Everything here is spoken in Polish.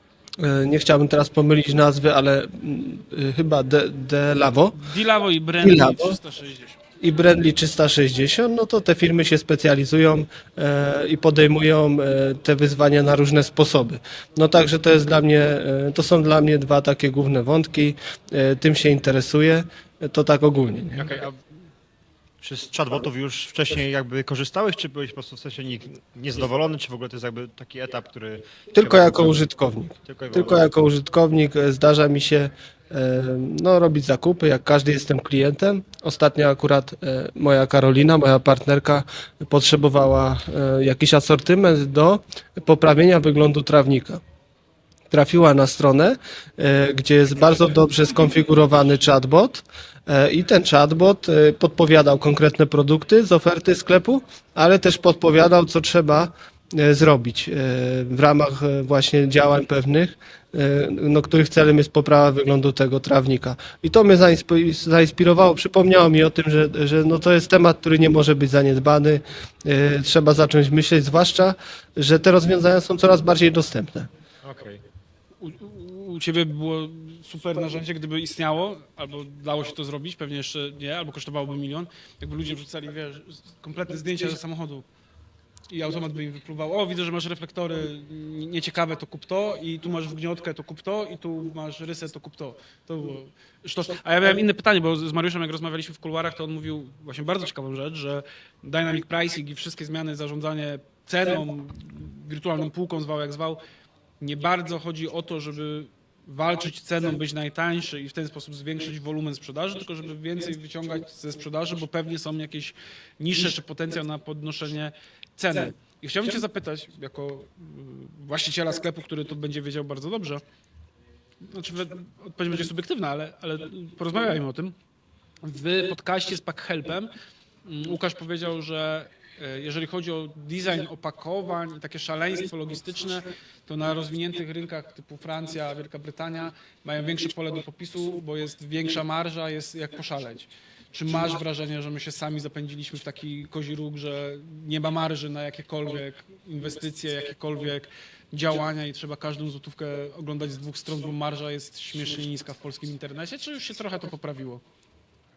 E, Nie chciałbym teraz pomylić nazwy, ale e, chyba De, De Lavo Dilavo i Dilavo. 360. i Brandly 360, no to te firmy się specjalizują e, i podejmują e, te wyzwania na różne sposoby. No także to jest dla mnie, e, to są dla mnie dwa takie główne wątki, tym się interesuję, to tak ogólnie. Nie? Okej, a czy z chatbotów już wcześniej jakby korzystałeś, czy byłeś po prostu w sensie nie- niezadowolony, czy w ogóle to jest jakby taki etap, który... Tylko jako użytkownik. Tylko, Tylko jako użytkownik zdarza mi się no, robić zakupy, jak każdy jestem klientem. Ostatnio akurat e, moja Karolina, moja partnerka, potrzebowała e, jakiś asortyment do poprawienia wyglądu trawnika. trafiła na stronę, e, gdzie jest bardzo dobrze skonfigurowany chatbot i ten chatbot podpowiadał konkretne produkty z oferty sklepu, ale też podpowiadał, co trzeba zrobić w ramach właśnie działań pewnych, no, których celem jest poprawa wyglądu tego trawnika. I to mnie zainspirowało, przypomniało mi o tym, że, że no, to jest temat, który nie może być zaniedbany. E, Trzeba zacząć myśleć, zwłaszcza, że te rozwiązania są coraz bardziej dostępne. Okej. U, u, u ciebie było super narzędzie, gdyby istniało, albo dało się to zrobić, pewnie jeszcze nie, albo kosztowałoby milion, jakby ludzie wrzucali, wiesz, kompletne zdjęcia ze samochodu i automat by im wypluwał, o widzę, że masz reflektory nieciekawe, to kup to i tu masz wgniotkę, to kup to i tu masz rysę, to kup to. To było sztos. A ja miałem inne pytanie, bo z Mariuszem jak rozmawialiśmy w kuluarach, to on mówił właśnie bardzo ciekawą rzecz, że dynamic pricing i wszystkie zmiany, zarządzanie ceną, wirtualną półką, zwał jak zwał, nie bardzo chodzi o to, żeby walczyć ceną, być najtańszy i w ten sposób zwiększyć wolumen sprzedaży, tylko żeby więcej wyciągać ze sprzedaży, bo pewnie są jakieś nisze czy potencjał na podnoszenie ceny. I chciałbym Cię zapytać, jako y, właściciela sklepu, który to będzie wiedział bardzo dobrze, znaczy odpowiedź będzie subiektywna, ale, ale porozmawiajmy o tym. W podcaście z Packhelpem mm, Łukasz powiedział, że jeżeli chodzi o design opakowań i takie szaleństwo logistyczne, to na rozwiniętych rynkach typu Francja, Wielka Brytania mają większe pole do popisu, bo jest większa marża, jest jak poszaleć. Czy masz wrażenie, że my się sami zapędziliśmy w taki kozi róg, że nie ma marży na jakiekolwiek inwestycje, jakiekolwiek działania i trzeba każdą złotówkę oglądać z dwóch stron, bo marża jest śmiesznie niska w polskim internecie, czy już się trochę to poprawiło?